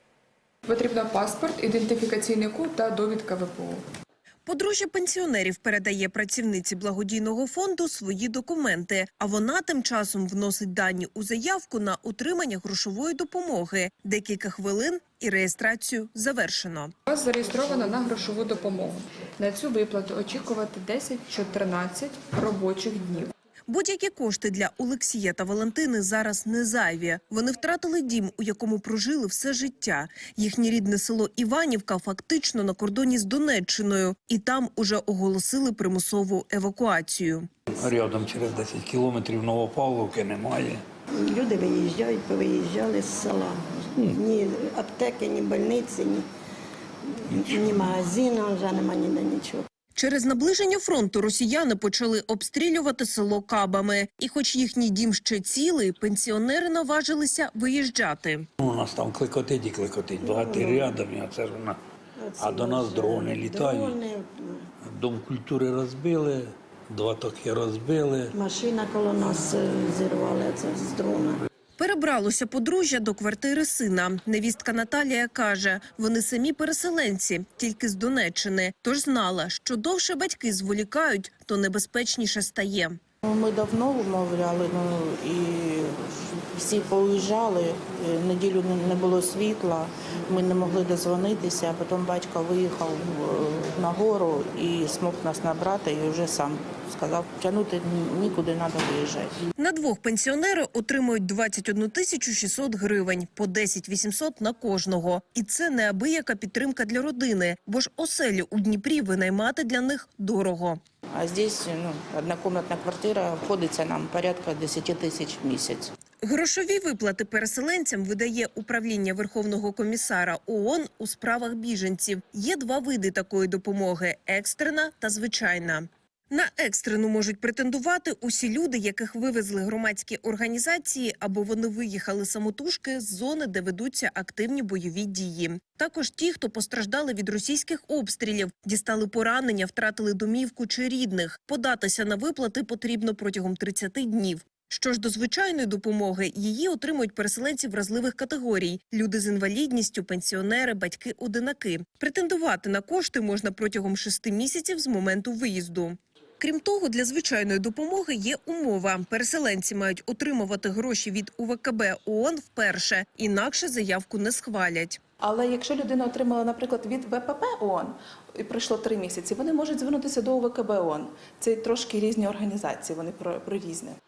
Потрібно паспорт, ідентифікаційний код та довідка ВПО. Подружжя пенсіонерів передає працівниці благодійного фонду свої документи, а вона тим часом вносить дані у заявку на отримання грошової допомоги. Декілька хвилин і реєстрацію завершено. Вас зареєстровано на грошову допомогу. На цю виплату очікувати 10-14 робочих днів. Будь-які кошти для Олексія та Валентини зараз не зайві. Вони втратили дім, у якому прожили все життя. Їхнє рідне село Іванівка фактично на кордоні з Донеччиною, і там уже оголосили примусову евакуацію. Рядом через 10 кілометрів Новопавловки немає. Люди виїжджають, повиїжджали з села. Ні аптеки, ні больниці, ні, ні магазину, вже нема ніде нічого. Через наближення фронту росіяни почали обстрілювати село кабами. І, хоч їхній дім ще цілий, пенсіонери наважилися виїжджати. Ну, У нас там кликотить і кликотить, багато рядом, а це ж вона. А до нас дрони літають. Дом культури розбили, два токи розбили. машина коло нас е, зірвали це з дрона. Перебралося подружжя до квартири сина. Невістка Наталія каже, вони самі переселенці, тільки з Донеччини. Тож знала, що довше батьки зволікають, то небезпечніше стає. Ну, Ми давно вмовляли, ну і всі поїжджали. е, Неділю не- було світла, ми не могли дозвонитися. а Потім батько виїхав е, на гору і змог нас набрати, і вже сам сказав, тягнути нікуди треба виїжджати. На двох пенсіонери отримують 21 тисячу 600 гривень, по 10 800 на кожного. І це неабияка підтримка для родини, бо ж оселю у Дніпрі винаймати для них дорого. А здесь ну, однокомнатна квартира обходиться нам порядка 10 тисяч в місяць. Грошові виплати переселенцям видає управління Верховного комісара ООН у справах біженців. Є два види такої допомоги: екстрена та звичайна. На екстрену можуть претендувати усі люди, яких вивезли громадські організації або вони виїхали самотужки з зони, де ведуться активні бойові дії. Також ті, хто постраждали від російських обстрілів, дістали поранення, втратили домівку чи рідних. Податися на виплати потрібно протягом 30 днів. Що ж до звичайної допомоги, її отримують переселенці вразливих категорій: люди з інвалідністю, пенсіонери, батьки-одинаки. Претендувати на кошти можна протягом шести місяців з моменту виїзду. Крім того, для звичайної допомоги є умова. Переселенці мають отримувати гроші від УВКБ ООН вперше, інакше заявку не схвалять. Але якщо людина отримала, наприклад, від ВПП ООН і пройшло три місяці, вони можуть звернутися до УВКБ ООН. Це трошки різні організації, вони про, про різне.